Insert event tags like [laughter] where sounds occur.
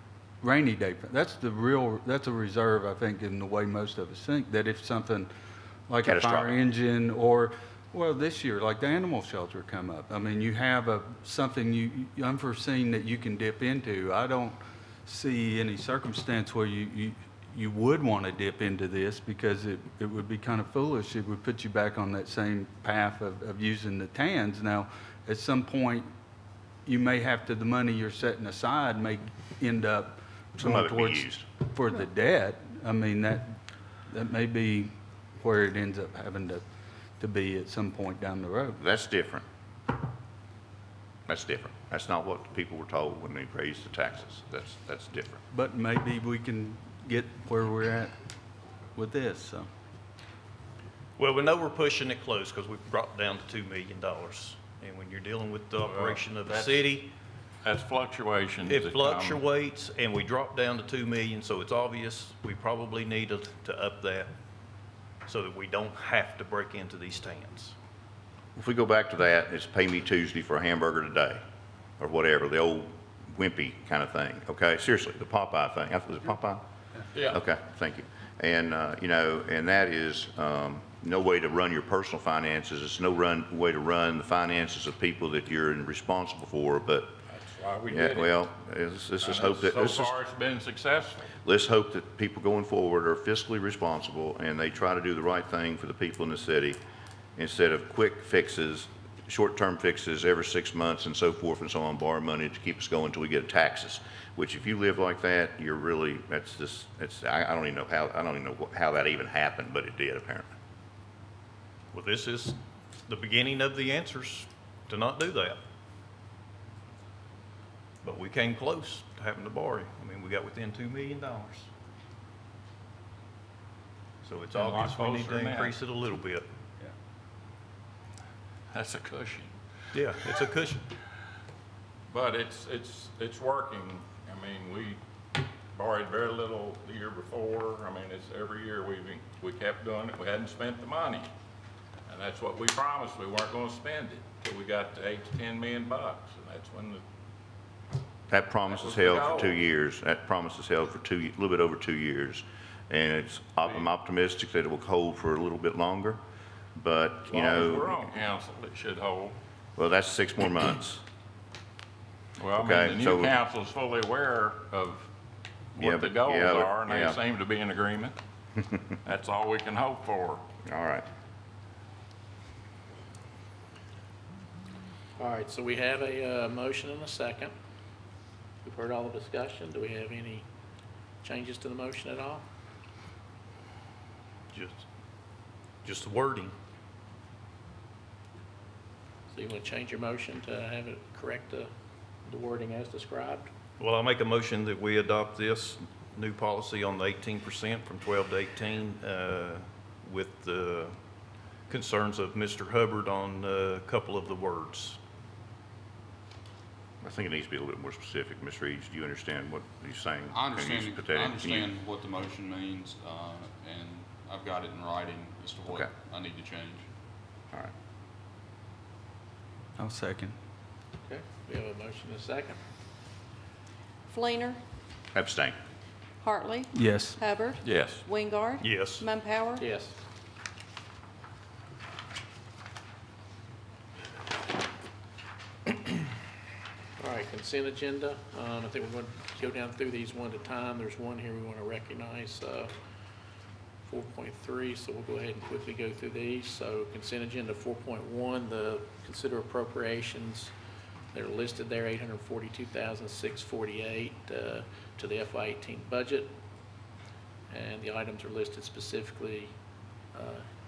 rainy day, fund. that's the real, that's a reserve, I think, in the way most of us think, that if something like a fire Catastrophic. engine or, well, this year, like the animal shelter come up, I mean, you have a, something you, you- unforeseen that you can dip into. I don't see any circumstance where you, you, you would want to dip into this because it, it would be kind of foolish. It would put you back on that same path of, of using the TANs. Now, at some point, you may have to, the money you're setting aside may end up Some going of it be towards, used. for the debt. I mean, that, that may be where it ends up having to, to be at some point down the road. That's different. That's different. That's not what the people were told when they raised the taxes. That's, that's different. But maybe we can get where we're at with this, so. Well, we know we're pushing it close because we've brought down to two million dollars. And when you're dealing with the operation of the that's- city, That's fluctuations. it that come- fluctuates and we drop down to two million, so it's obvious we probably need to, to up that so that we don't have to break into these stands. If we go back to that, it's pay me Tuesday for a hamburger today, or whatever, the old wimpy kind of thing, okay? Seriously, the Popeye thing. I- Was it Popeye? Yeah. Okay, thank you. And, uh, you know, and that is um, no way to run your personal finances. It's no run, way to run the finances of people that you're responsible for, but, That's why we did yeah, it. well, let's let's just And hope that, So let's just far, it's been successful. let's hope that people going forward are fiscally responsible and they try to do the right thing for the people in the city instead of quick fixes, short-term fixes every six months and so forth and so on, borrow money to keep us going until we get taxes. Which if you live like that, you're really, that's just, it's, I, I don't even know how, I don't even know wh- how that even happened, but it did apparently. Well, this is the beginning of the answers to not do that. But we came close to having to borrow. I mean, we got within two million dollars. So it's And a lot obvious we need closer to than that. increase it a little bit. That's a cushion. Yeah, it's a cushion. But it's, it's, it's working. I mean, we borrowed very little the year before. I mean, it's every year we, we kept doing it. We hadn't spent the money. And that's what we promised. We weren't gonna spend it till we got to eight to 10 million bucks. And that's when the That promise is held for two years. That promise is held for two, a little bit over two years. And it's, op- I'm optimistic that it will hold for a little bit longer, but, as you long as know. we're on council, it should hold. Well, that's six more months. Well, I Okay, mean, the so- new council's fully aware of Yeah, what the but- goals yeah, but- are, and yeah. they seem to be [laughs] in agreement. That's all we can hope for. All right. All right, so we have a uh, motion and a second. We've heard all the discussion. Do we have any changes to the motion at all? Just, just the wording. So you want to change your motion to have it correct the the wording as described? Well, I make a motion that we adopt this new policy on the eighteen percent from twelve to eighteen, uh, with the concerns of Mr. Hubbard on uh, a couple of the words. I think it needs to be a little bit more specific. Ms. Reeves, do you understand what he's saying? I Can you understand, put I that in? Can you- understand what the motion means, uh, and I've got it in writing as to what Okay. I need to change. All right. I'll second. Okay, we have a motion and a second. Fleener, Abstain. Hartley, Yes. Hubbard, Yes. Wingard. Yes. Mumpower. Yes. All right, consent agenda. Um, I think we're going to go down through these one at a time. There's one here we want to recognize, uh, 4.3, so we'll go ahead and quickly go through these. So consent agenda 4.1, the consider appropriations. They're listed there, 842,648 uh, to the FY '18 budget. And the items are listed specifically uh,